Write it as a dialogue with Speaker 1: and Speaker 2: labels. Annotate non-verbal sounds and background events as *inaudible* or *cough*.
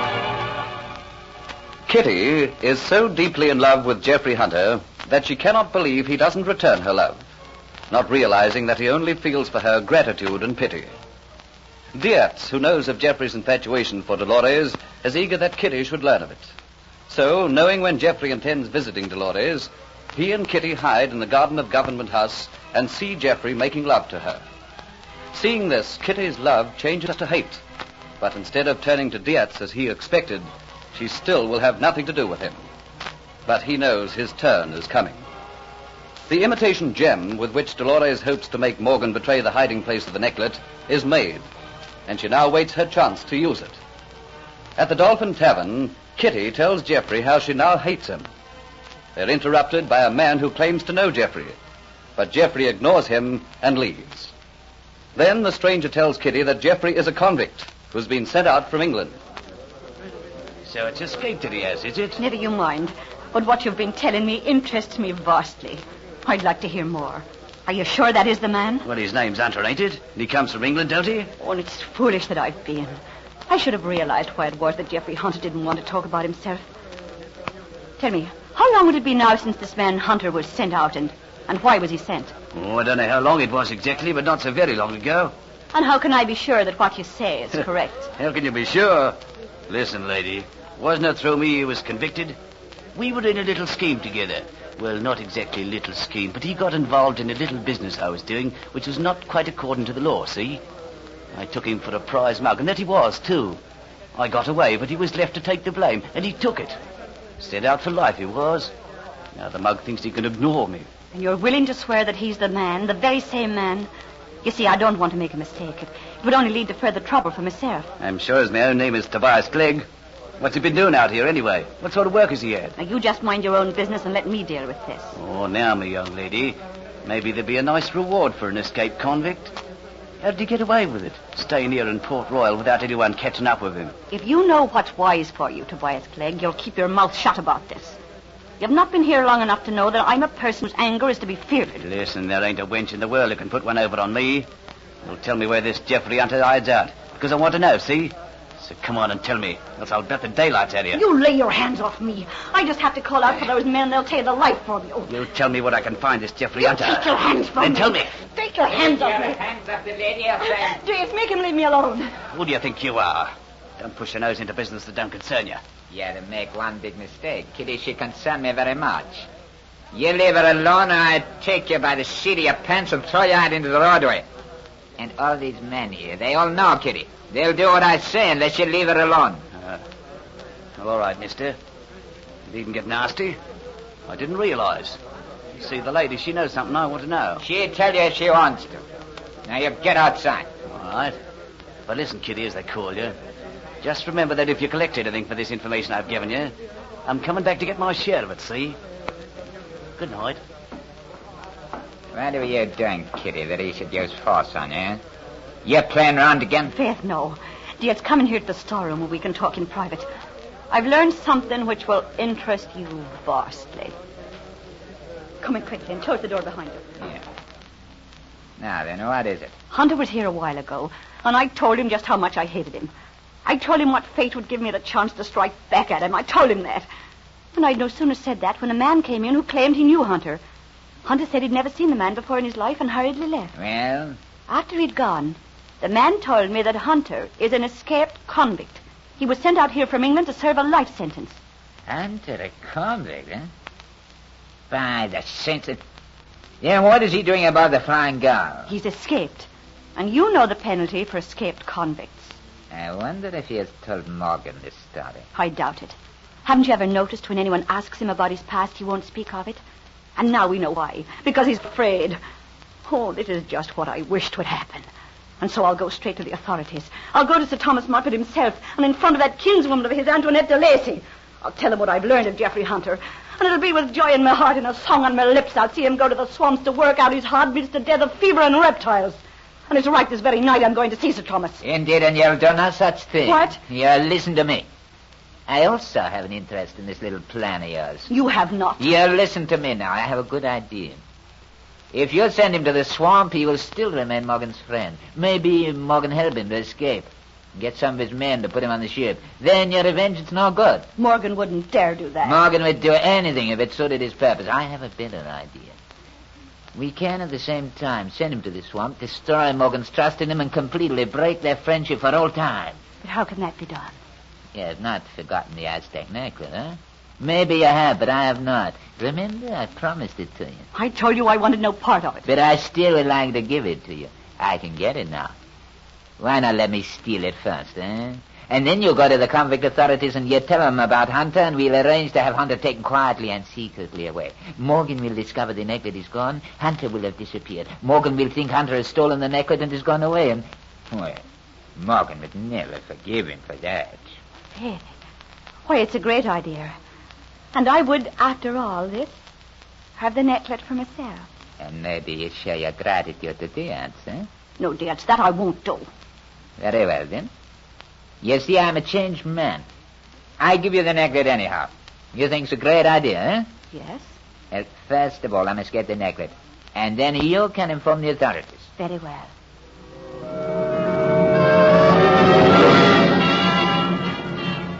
Speaker 1: Kitty is so deeply in love with Jeffrey Hunter that she cannot believe he doesn't return her love, not realizing that he only feels for her gratitude and pity. Diaz, who knows of Jeffrey's infatuation for Dolores, is eager that Kitty should learn of it. So, knowing when Jeffrey intends visiting Dolores, he and Kitty hide in the garden of Government House and see Jeffrey making love to her. Seeing this, Kitty's love changes to hate. But instead of turning to Diaz as he expected, she still will have nothing to do with him. But he knows his turn is coming. The imitation gem with which Dolores hopes to make Morgan betray the hiding place of the necklet is made, and she now waits her chance to use it. At the Dolphin Tavern, Kitty tells Jeffrey how she now hates him. They're interrupted by a man who claims to know Jeffrey, but Jeffrey ignores him and leaves. Then the stranger tells Kitty that Jeffrey is a convict who's been sent out from England.
Speaker 2: So it's escaped that he has, is it?
Speaker 3: Never you mind. But what you've been telling me interests me vastly. I'd like to hear more. Are you sure that is the man?
Speaker 2: Well, his name's Hunter, ain't it? And he comes from England, don't he?
Speaker 3: Oh, and it's foolish that I've been. I should have realized why it was that Jeffrey Hunter didn't want to talk about himself. Tell me, how long would it be now since this man Hunter was sent out, and, and why was he sent?
Speaker 2: Oh, I don't know how long it was exactly, but not so very long ago.
Speaker 3: And how can I be sure that what you say is *laughs* correct?
Speaker 2: How can you be sure? Listen, lady, wasn't it through me he was convicted? We were in a little scheme together. Well, not exactly a little scheme, but he got involved in a little business I was doing, which was not quite according to the law, see? I took him for a prize mug, and that he was, too. I got away, but he was left to take the blame, and he took it. Set out for life, he was. Now the mug thinks he can ignore me.
Speaker 3: And you're willing to swear that he's the man, the very same man? You see, I don't want to make a mistake. It, would only lead to further trouble for myself.
Speaker 2: I'm sure as my own name is Tobias Clegg. What's he been doing out here, anyway? What sort of work has he had?
Speaker 3: Now, you just mind your own business and let me deal with this.
Speaker 2: Oh, now, my young lady. Maybe there'd be a nice reward for an escaped convict. How did he get away with it? Staying here in Port Royal without anyone catching up with him.
Speaker 3: If you know what's wise for you, Tobias Clegg, you'll keep your mouth shut about this. You've not been here long enough to know that I'm a person whose anger is to be feared.
Speaker 2: Listen, there ain't a wench in the world who can put one over on me. You'll tell me where this Jeffrey Hunter hides out. Because I want to know, see? So come on and tell me, else I'll bet the daylights out of you.
Speaker 3: You lay your hands off me. I just have to call out for those men. They'll take the life from you.
Speaker 2: You tell me what I can find this Jeffrey
Speaker 3: You
Speaker 2: Hunter.
Speaker 3: take your hands from
Speaker 2: Then
Speaker 3: me.
Speaker 2: tell me.
Speaker 3: Take your hands off me.
Speaker 4: hands off the lady, our friend.
Speaker 3: Please, make him leave me alone.
Speaker 2: Who do you think you are? Don't push your nose into business that don't concern you.
Speaker 4: You to make one big mistake. Kitty, she concern me very much. You leave her alone, or I take you by the seat of your pants and throw you out into the roadway. And all these men here, they all know, Kitty. They'll do what I say unless you leave her alone.
Speaker 2: Uh, well, all right, mister. You needn't get nasty. I didn't realize. You see, the lady, she knows something I want to know.
Speaker 4: She'll tell you if she wants to. Now you get outside.
Speaker 2: All right. But listen, Kitty, as they call you. Just remember that if you collect anything for this information I've given you, I'm coming back to get my share of it, see? Good night.
Speaker 4: What are you doing, Kitty, that he should use force on you? eh? You playing around again?
Speaker 3: Faith, no. Dear, come in here to the storeroom where we can talk in private. I've learned something which will interest you vastly. Come in quickly and close the door behind you.
Speaker 4: Yeah. Now then, what is it?
Speaker 3: Hunter was here a while ago, and I told him just how much I hated him. I told him what fate would give me the chance to strike back at him. I told him that. And I'd no sooner said that when a man came in who claimed he knew Hunter. Hunter said he'd never seen the man before in his life and hurriedly left.
Speaker 4: Well,
Speaker 3: After he'd gone, the man told me that Hunter is an escaped convict. He was sent out here from England to serve a life sentence.
Speaker 4: Hunter a convict, eh? By the saints of... Yeah, what is he doing about the Flying Gull?
Speaker 3: He's escaped. And you know the penalty for escaped convicts.
Speaker 4: I wonder if he has told Morgan this story.
Speaker 3: I doubt it. Haven't you ever noticed when anyone asks him about his past, he won't speak of it? And now we know why. Because he's afraid. Oh, this is just what I wished would happen. And so I'll go straight to the authorities. I'll go to Sir Thomas Moffat himself, and in front of that kinswoman of his, Antoinette de Lacy. I'll tell him what I've learned of Jeffrey Hunter. And it'll be with joy in my heart and a song on my lips. I'll see him go to the swamps to work out his hard beats to death of fever and reptiles. And it's right this very night I'm going to see Sir Thomas.
Speaker 4: Indeed, and you'll do no such thing.
Speaker 3: What?
Speaker 4: You'll listen to me. I also have an interest in this little plan of yours.
Speaker 3: You have not.
Speaker 4: Yeah, listen to me now. I have a good idea. If you send him to the swamp, he will still remain Morgan's friend. Maybe Morgan help him to escape. Get some of his men to put him on the ship. Then your revenge is no good.
Speaker 3: Morgan wouldn't dare do that.
Speaker 4: Morgan would do anything if it suited his purpose. I have a better idea. We can, at the same time, send him to the swamp, destroy Morgan's trust in him, and completely break their friendship for all time.
Speaker 3: But how can that be done?
Speaker 4: You have not forgotten the Aztec necklace, huh? Maybe you have, but I have not. Remember, I promised it to you.
Speaker 3: I told you I wanted no part of it.
Speaker 4: But I still would like to give it to you. I can get it now. Why not let me steal it first, eh? And then you go to the convict authorities and you tell them about Hunter, and we'll arrange to have Hunter taken quietly and secretly away. Morgan will discover the necklace is gone. Hunter will have disappeared. Morgan will think Hunter has stolen the necklace and has gone away, and... Well, Morgan would never forgive him for that.
Speaker 3: Why, it's a great idea. And I would, after all this, have the necklet for myself.
Speaker 4: And maybe you show your gratitude to Diaz, eh?
Speaker 3: No, Diaz, that I won't do.
Speaker 4: Very well, then. You see, I'm a changed man. I give you the necklace anyhow. You think it's a great idea, eh?
Speaker 3: Yes,
Speaker 4: Well, first of all, I must get the necklace. And then you can inform the authorities.
Speaker 3: very well.